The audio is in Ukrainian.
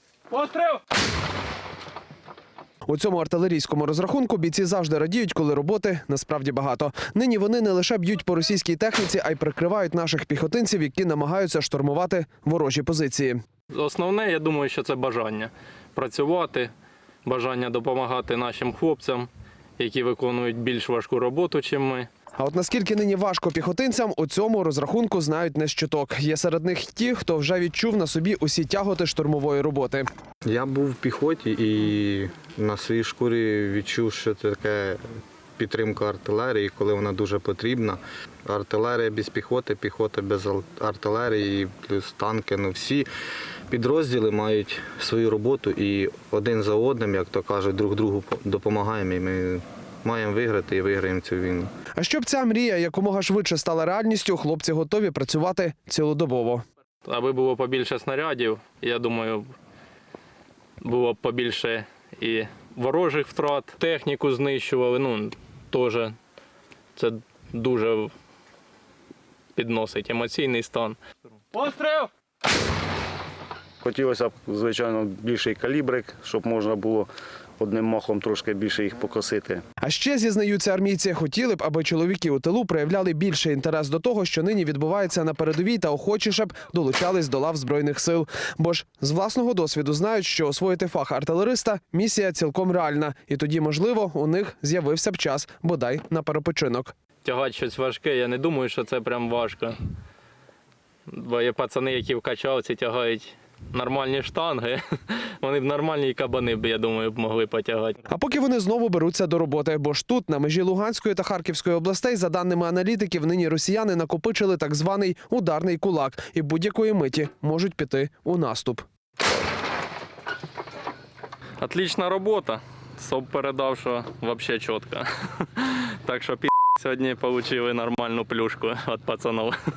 Постріл! У цьому артилерійському розрахунку бійці завжди радіють, коли роботи насправді багато. Нині вони не лише б'ють по російській техніці, а й прикривають наших піхотинців, які намагаються штурмувати ворожі позиції. Основне, я думаю, що це бажання працювати, бажання допомагати нашим хлопцям, які виконують більш важку роботу, ніж ми. А от наскільки нині важко піхотинцям, у цьому розрахунку знають не з чуток. Є серед них ті, хто вже відчув на собі усі тяготи штурмової роботи. Я був в піхоті і на своїй шкурі відчув, що це таке підтримка артилерії, коли вона дуже потрібна. Артилерія без піхоти, піхота без артилерії, плюс танки. Ну всі підрозділи мають свою роботу і один за одним, як то кажуть, друг другу допомагаємо. І ми маємо виграти і виграємо цю війну. А щоб ця мрія якомога швидше стала реальністю, хлопці готові працювати цілодобово. Аби було побільше снарядів, я думаю, було б побільше і ворожих втрат, техніку знищували. Ну, теж це дуже підносить емоційний стан. Постріл! Хотілося б, звичайно, більший калібрик, щоб можна було одним махом трошки більше їх покосити. А ще зізнаються армійці, хотіли б, аби чоловіки у тилу проявляли більше інтерес до того, що нині відбувається на передовій, та охочіше б долучались до лав збройних сил. Бо ж з власного досвіду знають, що освоїти фах артилериста місія цілком реальна, і тоді, можливо, у них з'явився б час бодай на перепочинок. Тягати щось важке, я не думаю, що це прям важко. Бо є пацани, які в качалці тягають нормальні штанги. Вони б нормальні кабани, б, я думаю, б могли потягати. А поки вони знову беруться до роботи, бо ж тут, на межі Луганської та Харківської областей, за даними аналітиків, нині росіяни накопичили так званий ударний кулак і будь-якої миті можуть піти у наступ. Отлічна робота. СОП передав, що взагалі чітко. Так що сьогодні отримали нормальну плюшку від пацанів.